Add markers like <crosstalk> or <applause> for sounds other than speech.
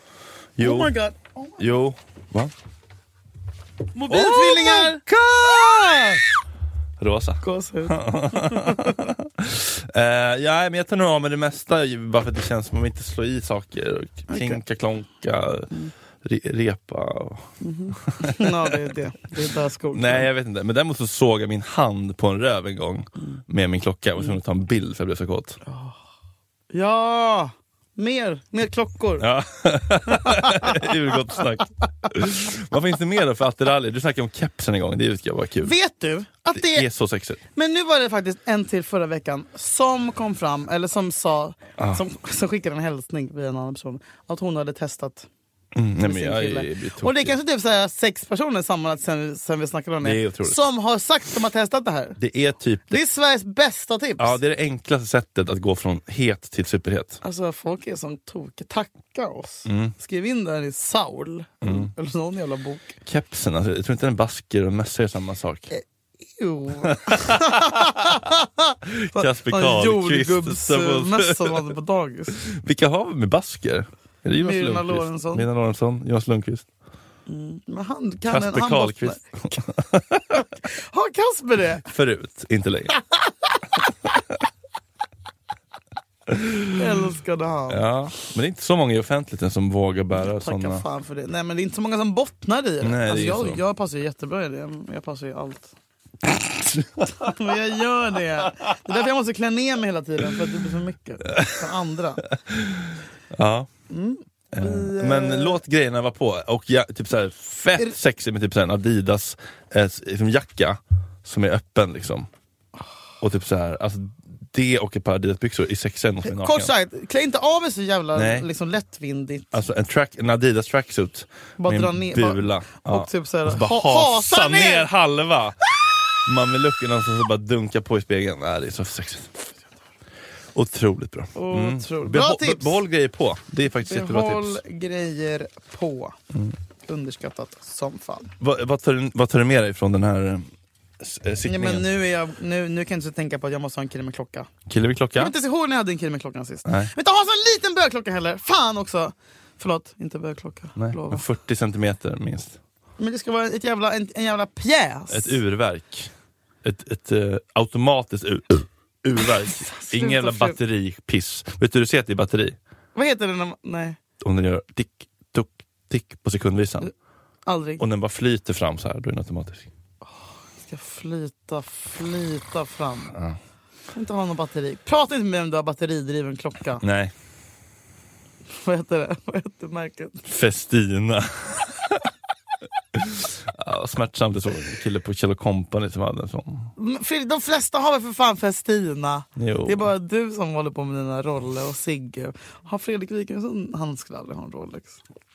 Jo, Oh my god! Oh my- jo, va? Mobiltvillingar! Rosa. Gåshud. Eh, ja, men jag tar nog av mig det mesta ju bara för att det känns som om vi inte slår i saker. Och Okej. Mm. klinka, klonka, re, repa. Och... Ja det är det. Det är där skon Nej, jag vet inte. Men däremot så såg jag min hand på en röv en gång Mm. med min klocka. Jag var tvungen att ta en bild för jag blev så kåt. <laughs> Ja! Mer, mer klockor. Ja. Urgott snack. Vad finns det mer då för attiraljer? Du snackade om kepsen en gång, det tycker jag var kul. Vet du att det Det är så sexigt. Men nu var det faktiskt en till förra veckan som kom fram, eller som sa, som, som skickade en hälsning via en annan person, att hon hade testat. Mm, nej, med men sin jag, kille. är- jag blir Och det är tokig. kanske typ så här sex personer sammanlagt sen, sen vi snackade om det, Det är otroligt. som har sagt att de har testat det här. Det är typ det, Det är Sveriges bästa tips. ja, det är det enklaste sättet att gå från het till superhet. Alltså folk är som tokiga. Tacka oss. Mm. Skriv in det här i Saul, eller någon jävla bok. Kepsen, alltså, jag tror inte en basker och en mössa är samma sak. Eh. Jo. <laughs> Kasper Karlqvist, som- Jordgubbsmössa som hade på dagis. Vilka har vi med basker? Är det Jonas Mirna Lundqvist? Lorentzon. Mirna Lorentzon, Jonas Lundqvist, Men han kan Kasper han måste- Karlqvist. Har Kasper det? Förut, <laughs> inte längre. Älskade han. Ja, men det är inte så många i offentligheten som vågar bära Tacka sådana. fan för det. Nej men det är inte så många som bottnar i det. Nej, det är alltså, ju jag, så. jag passar ju jättebra i det. Jag passar ju allt. <laughs> Men jag gör det. Det är därför jag måste klä ner mig hela tiden, för att det blir för mycket. Från andra. Ja. Mm. Eh, Vi, eh, Men låt grejerna vara på. Och ja, typ så här, Är det- fett sexig med typ så här en Adidas eh, s- liksom jacka som är öppen. liksom Och typ så här, alltså det och ett par Adidas-byxor är sexigare än något som är <laughs> naken. Kort sagt, klä inte av er så jävla Nej. liksom, lättvindigt. Alltså en, track, en Adidas tracksuit Bara med dra en ner. Bara, bula. Ja. och typ såhär, Och så bara ha, Ah! hasa ner, halva mamelucken och så bara dunka på i spegeln. Nej, det är så sexigt. Otroligt bra. Otroligt. Bra Behåll, tips! behåll grejer på. Det är faktiskt jättebra Behåll tips. Mm. grejer på. Underskattat som fan. Vad, vad, tar, du- vad tar du med dig från den här eh, s- eh, Ja, sittningen? men nu, är jag, nu, nu kan jag inte tänka på att jag måste ha en kille med klocka. Kille vid Jag kommer klocka? inte ens ihåg när jag hade en kille med klockan sist. Nej. Jag vill inte ha en sån liten bögklocka heller. Fan också! Förlåt, inte bögklocka. Nej. Lova. men 40 centimeter minst. Men det ska vara ett jävla, en, en jävla pjäs. Ett urverk. Ett, ett eh, automatiskt ur, <laughs> urverk. Ingen jävla fru. batteripiss. Vet du hur du ser att det är batteri? Vad heter den? när man- Nej, Om den gör tick, tuck, tick på Eh. sekundvisan. aldrig. Och den bara flyter fram så här, då är den automatisk. ska flyta, flyta fram. Ja. Kan inte ha någon batteri. Prata inte med mig om du har batteridriven klocka. <laughs> Nej. Vad heter det? Vad heter märket? Festina. <laughs> ja, smärtsamt. Jag såg en kille på Kjell Company som hade en sån. Men Fredrik, de flesta har väl för fan Festina? Jo. Det är bara du som håller på med dina roller och Sigge. Har Fredrik Wikingsson, han skulle aldrig ha en Rolex.